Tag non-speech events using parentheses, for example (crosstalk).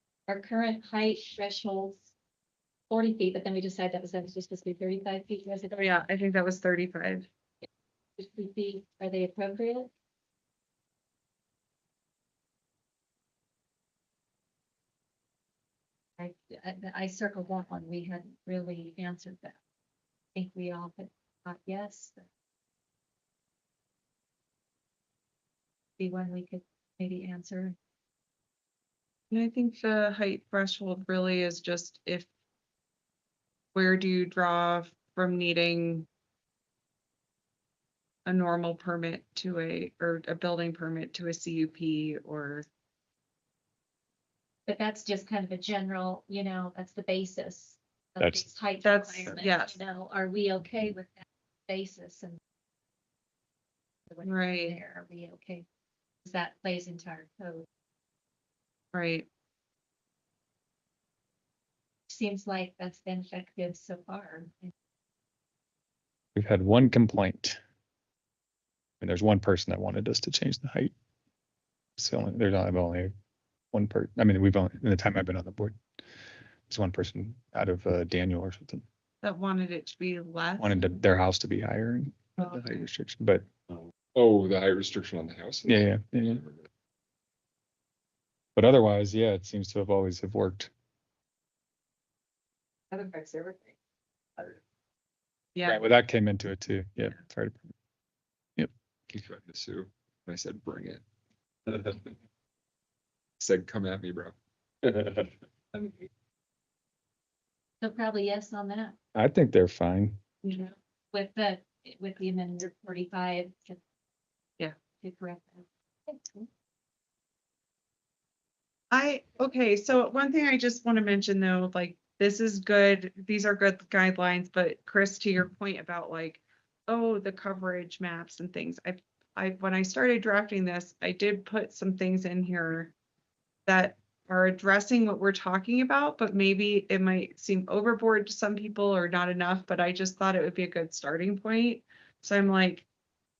Our current height thresholds forty feet, but then we decided that was, that was just supposed to be thirty-five feet, was it? Oh, yeah, I think that was thirty-five. 50 feet? are they appropriate? I, I- I circled that one, we hadn't really answered that. I think we all had, thought yes. but- Be one we could maybe answer. And I think the height threshold really is just if. Where do you draw from needing? A normal permit to a, or a building permit to a CUP or, But that's just kind of a general, you know, that's the basis. of That's- these Height. That's- requirements, yes. You know, are we okay with that basis and? what is Right. there? Are we okay? 'Cause That plays into our code. right? Seems like that's been effective so far. We've had one complaint. And there's one person that wanted us to change the height. So only- there's not only one per, I mean, we've only, in the time I've been on the board. There's one person out of uh, Daniel or something, That wanted it to be less. wanted to- their house to be higher and the height Okay. restriction, but Oh, the height restriction on the house? yeah, yeah, yeah, yeah. But otherwise, yeah, it seems to have always have worked. That affects everything. Yeah, Right, well, that came into it too. Yeah, fire department. Keep trying to sue. And I said, bring it. (laughs) Said, come at me, (laughs) bro. So probably yes on that, I think they're fine. you know, with the, with the amendment forty-five. to- Yeah. To correct that. Okay. I, okay, so one thing I just want to mention though, like, this is good, these are good guidelines, but Chris, to your point about like, oh, the coverage maps and things, I, I, when I started drafting this, I did put some things in here that are addressing what we're talking about, but maybe it might seem overboard to some people or not enough, but I just thought it would be a good starting point. So I'm like,